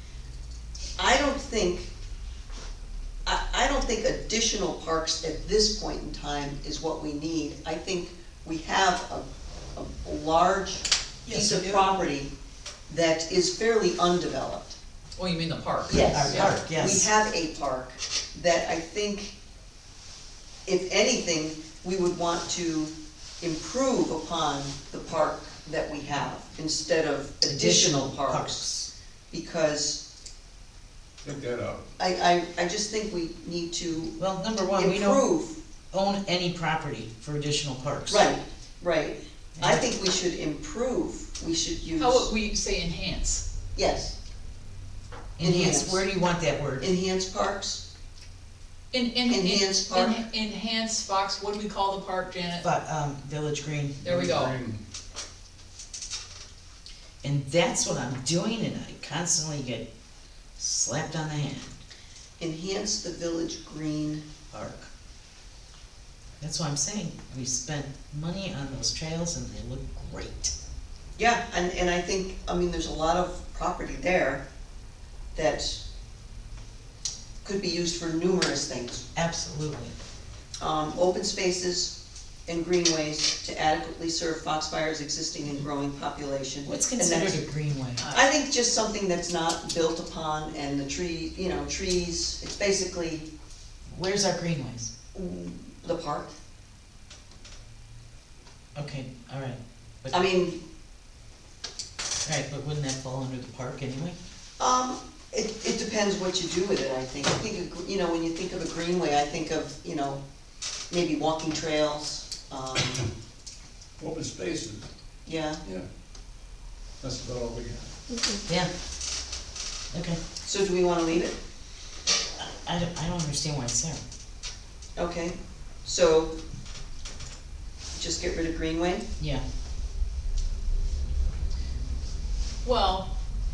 I don't think, I, I don't think additional parks at this point in time is what we need. I think we have a, a large Yes, piece we of do. property that is fairly undeveloped. Oh, you mean the park? Yes. Yeah. Our park, yes. We have a park that I think, if anything, we would want to improve upon the park that we have instead of additional parks. Because Take that out. I, I, I just think we need to Well, number one, we don't improve. own any property for additional parks. Right, right. I think we should improve. We should use, How would we say enhance? yes, Enhance, where do you want that word? enhance parks, En- en- en- Enhance park. en- Enhance Fox, what do we call the park, Janet? But, um, Village Green, There we go. Green. and that's what I'm doing and I constantly get slapped on the hand, enhance the village green. park. That's what I'm saying, we spent money on those trails and they look great. Yeah, and, and I think, I mean, there's a lot of property there that could be used for numerous things. Absolutely. Um, open spaces and greenways to adequately serve Foxfire's existing and growing population. What's And considered that's- a greenway? I think just something that's not built upon and the tree, you know, trees, it's basically Where's our greenways? mm, the park. Okay, all right, I mean, all right, but wouldn't that fall under the park anyway? Um, it, it depends what you do with it, I think. I think, a gr- you know, when you think of a greenway, I think of, you know, maybe walking trails, um, Open spaces, yeah. yeah. That's about all we got. Yeah. Okay, So do we wanna leave it? I don't, I don't understand why it's there. Okay, so just get rid of greenway? Yeah, Well,